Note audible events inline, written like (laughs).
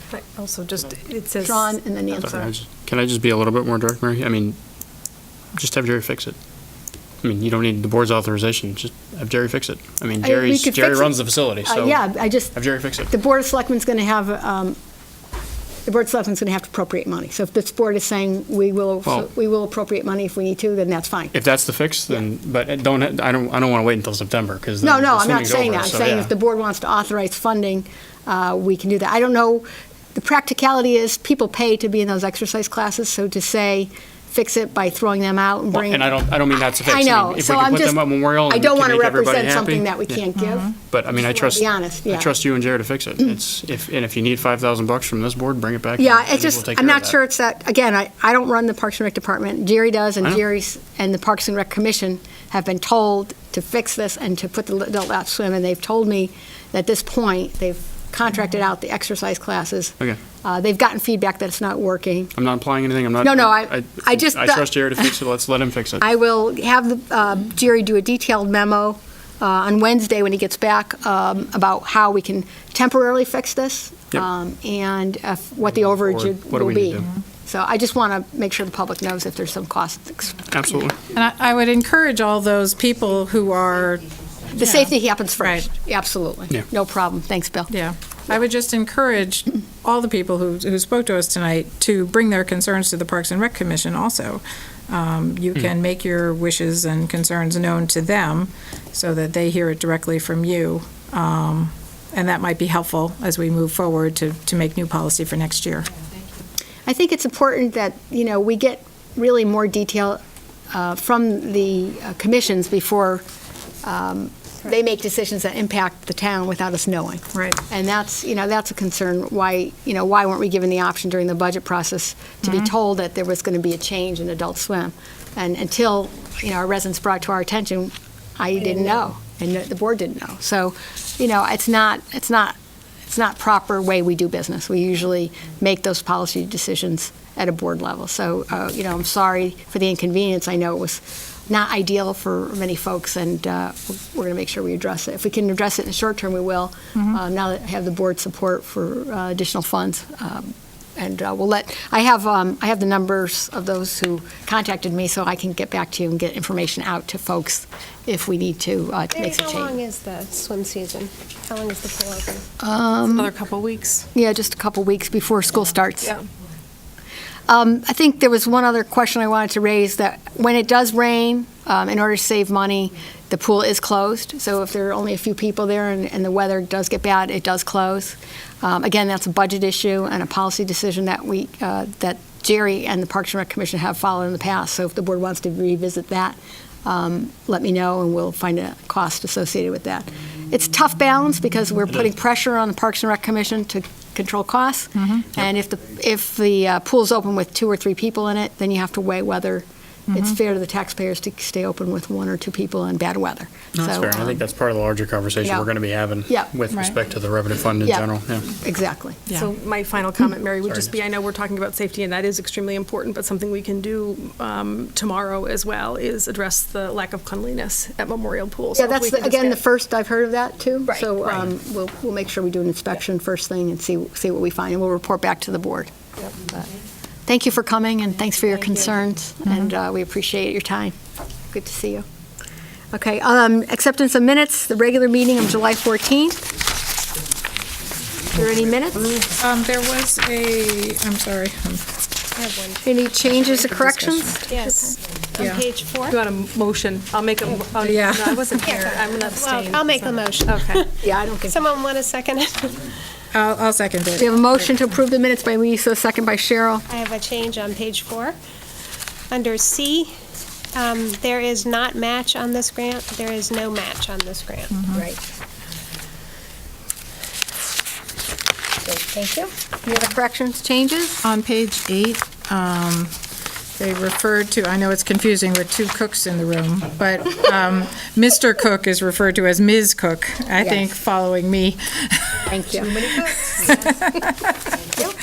I Also, just, it says. John and then Nancy. sorry. Sorry, I just- Can I just be a little bit more direct, Mary? I mean, just have Jerry fix it. I mean, you don't need the board's authorization, just have Jerry fix it. I mean, I- we Jerry's, could Jerry fix it. runs the facility, Uh, so. Yeah, I just. Have Jerry fix it. The Board of Selectmen's going to have, um, the Board of Selectmen's going to have to appropriate money. So if this board is saying we will, Well- we will appropriate money if we need to, then that's fine. If that's the fix, then, but don't, I don't, I don't want to wait until September, because. No, no, I'm not saying that. I'm saying if the board wants to authorize funding, uh, we can do that. I don't know, the practicality is, people pay to be in those exercise classes, so to say, fix it by throwing them out and Well, bring. and I don't- I don't mean that's a fix. I I mean, know, if we so could I'm put just, them at Memorial and I we don't can want to make everybody represent something happy. that we Yeah. Mm-hmm. can't give. But I mean, Just I wanna trust. be honest, yeah. Mm. I trust you and Jared to fix it. It's, if, and if you need five thousand bucks from this board, bring it back. Yeah, it's and we'll just, take I'm care of not that. sure it's that, again, I, I don't run the Parks and Rec Department. Jerry does, and I know. Jerry's, and the Parks and Rec Commission have been told to fix this and to put the adult lap swim, and they've told me that at this point, they've contracted out the exercise classes. Okay. Uh, They've gotten feedback that it's not working. I'm not implying anything. I'm not. No, no, I- I just- I trust Jared to fix it. Let's let him fix it. I will have the, uh, Jerry do a detailed memo uh, on Wednesday when he gets back um, about how we can temporarily fix this Yep. um, and if- what the Moving overage forward, what do will we need be. to do? So I just want to make sure the public knows if there's some costs. Absolutely. And I, I would encourage all those people who are, The Yeah. safety happens first. Right. Absolutely. Yeah. No problem. Thanks, Bill. yeah, I would just encourage all the people who, who spoke to us tonight to bring their concerns to the Parks and Rec Commission also. Um, You can make your wishes and concerns known to them so that they hear it directly from you. Um, And that might be helpful as we move forward to, to make new policy for next year. I think it's important that, you know, we get really more detail uh, from the uh, commissions before um, they make decisions that impact the town without us knowing. Right. And that's, you know, that's a concern, why, you know, why weren't we given the option during the budget process to be told that there was going to be a change in Adult Swim? And until, you know, our residents brought to our attention, I didn't know, and the board didn't know. So, you know, it's not, it's not, it's not proper way we do business. We usually make those policy decisions at a board level. So, uh, you know, I'm sorry for the inconvenience. I know it was not ideal for many folks, and uh, we're going to make sure we address it. If we can address it in the short term, we will. Um, Now that I have the board support for uh, additional funds, um, and uh, we'll let, I have, um, I have the numbers of those who contacted me, so I can get back to you and get information out to folks if we need to uh, to Mary, make some how long change. is the swim season? How long is the pool open? Another couple weeks. Um, Yeah, just a couple weeks before school starts. Um, Yeah. Um, I think there was one other question I wanted to raise, that when it does rain, um, in order to save money, the pool is closed. So if there are only a few people there and, and the weather does get bad, it does close. Um, Again, that's a budget issue and a policy decision that we, uh, that Jerry and the Parks and Rec Commission have followed in the past. So if the board wants to revisit that, um, let me know, and we'll find a cost associated with that. It's a tough balance, because we're putting pressure on the Parks and Rec Commission to control costs, and if the, if the uh, pool's open with two or three people in it, then you have to weigh whether it's fair to the taxpayers to stay open with one or two people in bad weather. That's So, fair. I um, think that's part of the larger conversation yeah. we're going to be having Yeah. with Right. respect to the revenue fund in Yeah. general. Yeah. Exactly. Yeah. So my final comment, Mary, would Sorry, just be, Nancy. I know we're talking about safety, and that is extremely important, but something we can do um, tomorrow as well is address the lack of cleanliness at Memorial Pool. So Yeah, if that's, we can the- just again, the get- first I've heard of that, too. Right, So right. um, we'll, we'll make sure we do an inspection first thing and see, see what we find, and we'll report back to the board. But Thank you for coming, and thanks for your concerns, and uh, we appreciate your time. Good to see you. Okay, um, acceptance of minutes, the regular meeting of July 14th. Are there any minutes? Um, there was a, I'm sorry, um, I have one. Any changes or corrections? Yes. On Yeah. page four? You want a motion? I'll make a, mo- oh, Yeah. no, I wasn't here. I'm going to abstain. Well, (laughs) I'll make a motion. Okay. Yeah, I don't think. Someone want a second? (laughs) I'll, I'll second it. We have a motion to approve the minutes by Lisa, second by Cheryl. I have a change on page four. Under C, um, there is not match on this grant. There is no match on this grant. Right. Thank you. Any other corrections, changes? On page eight, um, They referred to, I know it's confusing with two cooks in the room, but um, (laughs) Mr. Cook is referred to as Ms. Cook, I think, Yes. following me. Thank you. (laughs)